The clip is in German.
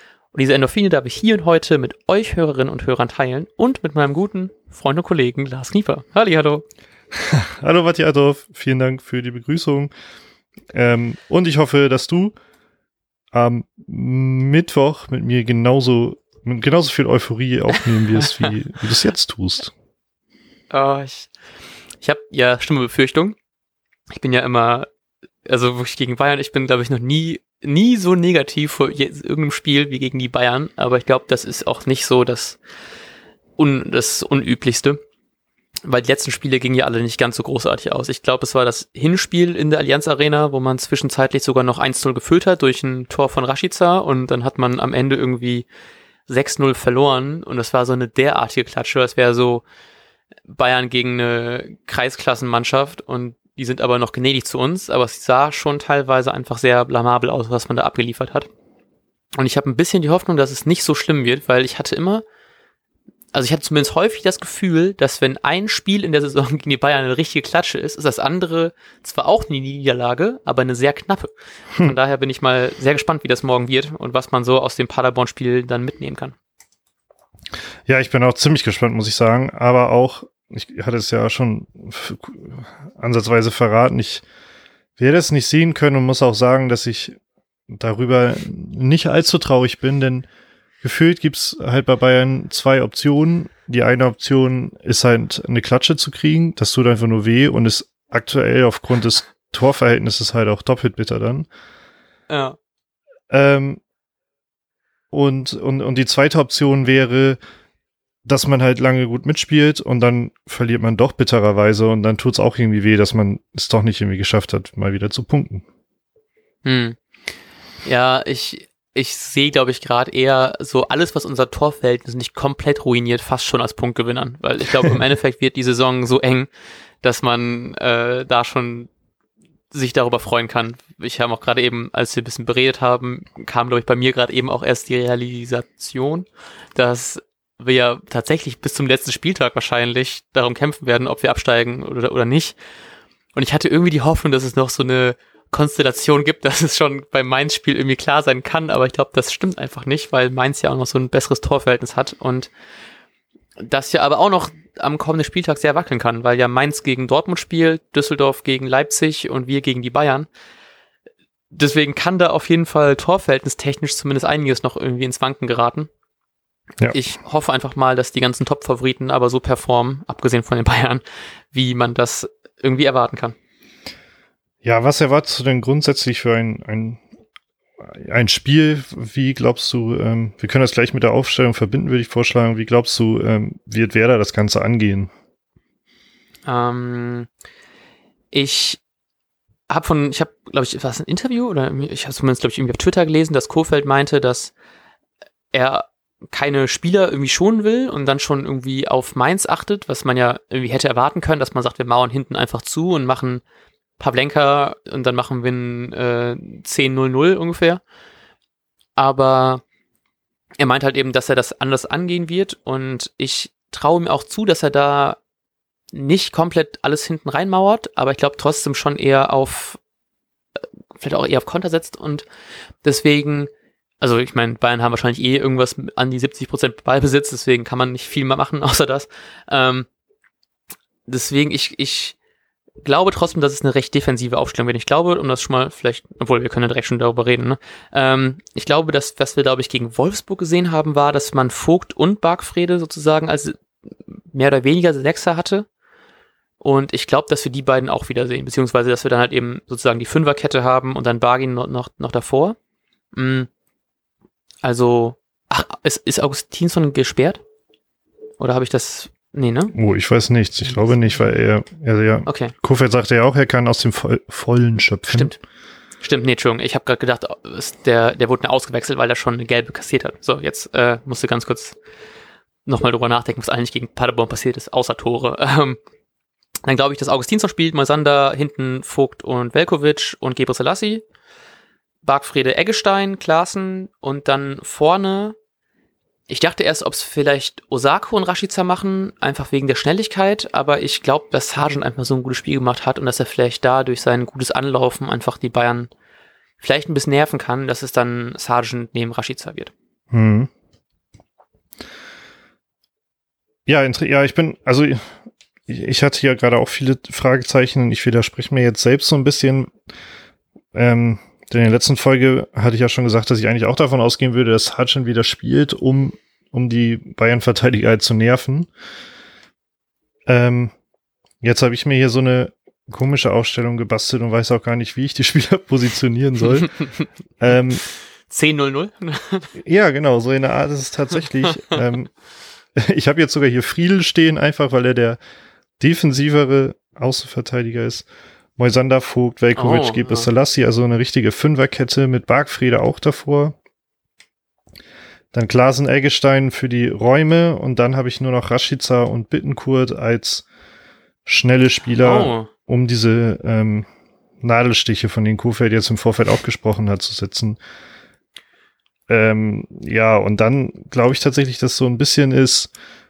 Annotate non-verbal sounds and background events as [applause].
Und diese Endorphine darf ich hier und heute mit euch Hörerinnen und Hörern teilen und mit meinem guten Freund und Kollegen Lars Knieper. Halli, hallo. [laughs] hallo Matthias Adolf, vielen Dank für die Begrüßung. Ähm, und ich hoffe, dass du am Mittwoch mit mir genauso, mit genauso viel Euphorie aufnehmen wirst, wie, wie [laughs] du es jetzt tust. Oh, ich ich habe ja schlimme Befürchtung. Ich bin ja immer, also wirklich gegen Bayern, ich bin, glaube ich, noch nie, nie so negativ vor irgendeinem Spiel wie gegen die Bayern, aber ich glaube, das ist auch nicht so das, un, das Unüblichste. Weil die letzten Spiele gingen ja alle nicht ganz so großartig aus. Ich glaube, es war das Hinspiel in der Allianz Arena, wo man zwischenzeitlich sogar noch 1-0 gefüllt hat durch ein Tor von Rashica und dann hat man am Ende irgendwie 6-0 verloren und das war so eine derartige Klatsche. Das wäre so, Bayern gegen eine Kreisklassenmannschaft und die sind aber noch gnädig zu uns, aber es sah schon teilweise einfach sehr blamabel aus, was man da abgeliefert hat. Und ich habe ein bisschen die Hoffnung, dass es nicht so schlimm wird, weil ich hatte immer, also ich hatte zumindest häufig das Gefühl, dass wenn ein Spiel in der Saison [laughs] gegen die Bayern eine richtige Klatsche ist, ist das andere zwar auch eine Niederlage, aber eine sehr knappe. Von hm. daher bin ich mal sehr gespannt, wie das morgen wird und was man so aus dem Paderborn-Spiel dann mitnehmen kann. Ja, ich bin auch ziemlich gespannt, muss ich sagen. Aber auch, ich hatte es ja schon ansatzweise verraten, ich werde es nicht sehen können und muss auch sagen, dass ich darüber nicht allzu traurig bin, denn gefühlt gibt's halt bei Bayern zwei Optionen. Die eine Option ist halt eine Klatsche zu kriegen, das tut einfach nur weh und ist aktuell aufgrund des Torverhältnisses halt auch doppelt bitter dann. Ja. Ähm, und, und, und die zweite Option wäre, dass man halt lange gut mitspielt und dann verliert man doch bittererweise und dann tut's auch irgendwie weh, dass man es doch nicht irgendwie geschafft hat, mal wieder zu punkten. Hm. Ja, ich, ich sehe, glaube ich, gerade eher so alles, was unser Torverhältnis nicht komplett ruiniert, fast schon als Punktgewinnern. Weil ich glaube, im [laughs] Endeffekt wird die Saison so eng, dass man äh, da schon sich darüber freuen kann. Ich habe auch gerade eben, als wir ein bisschen beredet haben, kam, glaube ich, bei mir gerade eben auch erst die Realisation, dass wir ja tatsächlich bis zum letzten Spieltag wahrscheinlich darum kämpfen werden, ob wir absteigen oder, oder nicht. Und ich hatte irgendwie die Hoffnung, dass es noch so eine Konstellation gibt, [laughs] dass es schon beim Mainz-Spiel irgendwie klar sein kann, aber ich glaube, das stimmt einfach nicht, weil Mainz ja auch noch so ein besseres Torverhältnis hat und das ja aber auch noch am kommenden Spieltag sehr wackeln kann, weil ja Mainz gegen Dortmund spielt, Düsseldorf gegen Leipzig und wir gegen die Bayern. Deswegen kann da auf jeden Fall torverhältnistechnisch zumindest einiges noch irgendwie ins Wanken geraten. Ja. Ich hoffe einfach mal, dass die ganzen Top-Favoriten aber so performen, abgesehen von den Bayern, wie man das irgendwie erwarten kann. Ja, was erwartest du denn grundsätzlich für ein, ein ein Spiel, wie glaubst du, ähm, wir können das gleich mit der Aufstellung verbinden, würde ich vorschlagen, wie glaubst du, ähm, wird Werder das Ganze angehen? Ähm, ich habe von, ich habe, glaube ich, was ein Interview oder ich habe zumindest, glaube ich, irgendwie auf Twitter gelesen, dass Kofeld meinte, dass er keine Spieler irgendwie schonen will und dann schon irgendwie auf Mainz achtet, was man ja irgendwie hätte erwarten können, dass man sagt, wir mauern hinten einfach zu und machen Pavlenka und dann machen wir ein äh, 10-0-0 ungefähr. Aber er meint halt eben, dass er das anders angehen wird und ich traue ihm auch zu, dass er da nicht komplett alles hinten reinmauert, aber ich glaube trotzdem schon eher auf, äh, vielleicht auch eher auf Konter setzt und deswegen, also ich meine, Bayern haben wahrscheinlich eh irgendwas an die 70% Ballbesitz, deswegen kann man nicht viel mehr machen [laughs] außer das. Ähm, deswegen, ich, ich glaube trotzdem, dass es eine recht defensive Aufstellung wird. Ich glaube, um das schon mal vielleicht, obwohl wir können ja direkt schon darüber reden, ne? ähm, ich glaube, dass, was wir, glaube ich, gegen Wolfsburg gesehen haben, war, dass man Vogt und Bargfrede sozusagen als mehr oder weniger Sechser hatte. Und ich glaube, dass wir die beiden auch wiedersehen, beziehungsweise, dass wir dann halt eben sozusagen die Fünferkette haben und dann Bargin noch, noch, noch davor. Mhm. Also, ach, ist, ist Augustinsson gesperrt? Oder habe ich das Nee, ne? Oh, ich weiß nichts. Ich glaube nicht, weil er, er ja, okay. Kofeld sagte ja auch, er kann aus dem Voll, Vollen schöpfen. Stimmt. Stimmt, nee, Entschuldigung. Ich habe gerade gedacht, der, der wurde ausgewechselt, weil er schon eine gelbe kassiert hat. So, jetzt äh, musst du ganz kurz nochmal drüber nachdenken, was eigentlich gegen Paderborn passiert ist, außer Tore. [laughs] Ähm, dann glaube ich, dass Augustinsson spielt, Moisander, hinten Vogt und Velkovic und Gebre Selassie. Bargfrede Eggestein, Klaassen und dann vorne ich dachte erst, ob es vielleicht Osako und Rashica machen, einfach wegen der Schnelligkeit, aber ich glaube, dass Sargent einfach so ein gutes Spiel gemacht hat und dass er vielleicht da durch sein gutes Anlaufen einfach die Bayern vielleicht ein bisschen nerven kann, dass es dann Sargent neben Rashica wird. Hm. Ja, ja, ich bin, also ich hatte ja gerade auch viele Fragezeichen. Ich widerspreche mir jetzt selbst so ein bisschen. Ähm, denn in der letzten Folge hatte ich ja schon gesagt, dass ich eigentlich auch davon ausgehen würde, dass Hutchin wieder spielt, um, um die Bayern-Verteidiger halt zu nerven. Ähm, jetzt habe ich mir hier so eine komische Aufstellung gebastelt und weiß auch gar nicht, wie ich die [laughs] Spieler positionieren soll. [laughs] ähm, 10-0-0? ja, genau, so in der Art ist es tatsächlich. [laughs] ähm, ich habe jetzt sogar hier Friedel stehen, einfach weil er der defensivere Außenverteidiger ist. Moisander, Vogt, Velkovic, oh, Gebre ja. Salassi, also eine richtige Fünferkette mit Bargfriede auch davor. Dann Klasen Eggestein für die Räume und dann habe ich nur noch Rashica und Bittenkurt als schnelle Spieler, oh. um diese ähm, Nadelstiche, von denen Kofeld jetzt im Vorfeld auch gesprochen hat, zu setzen. Ähm, ja, und dann glaube ich tatsächlich, dass so ein bisschen ist,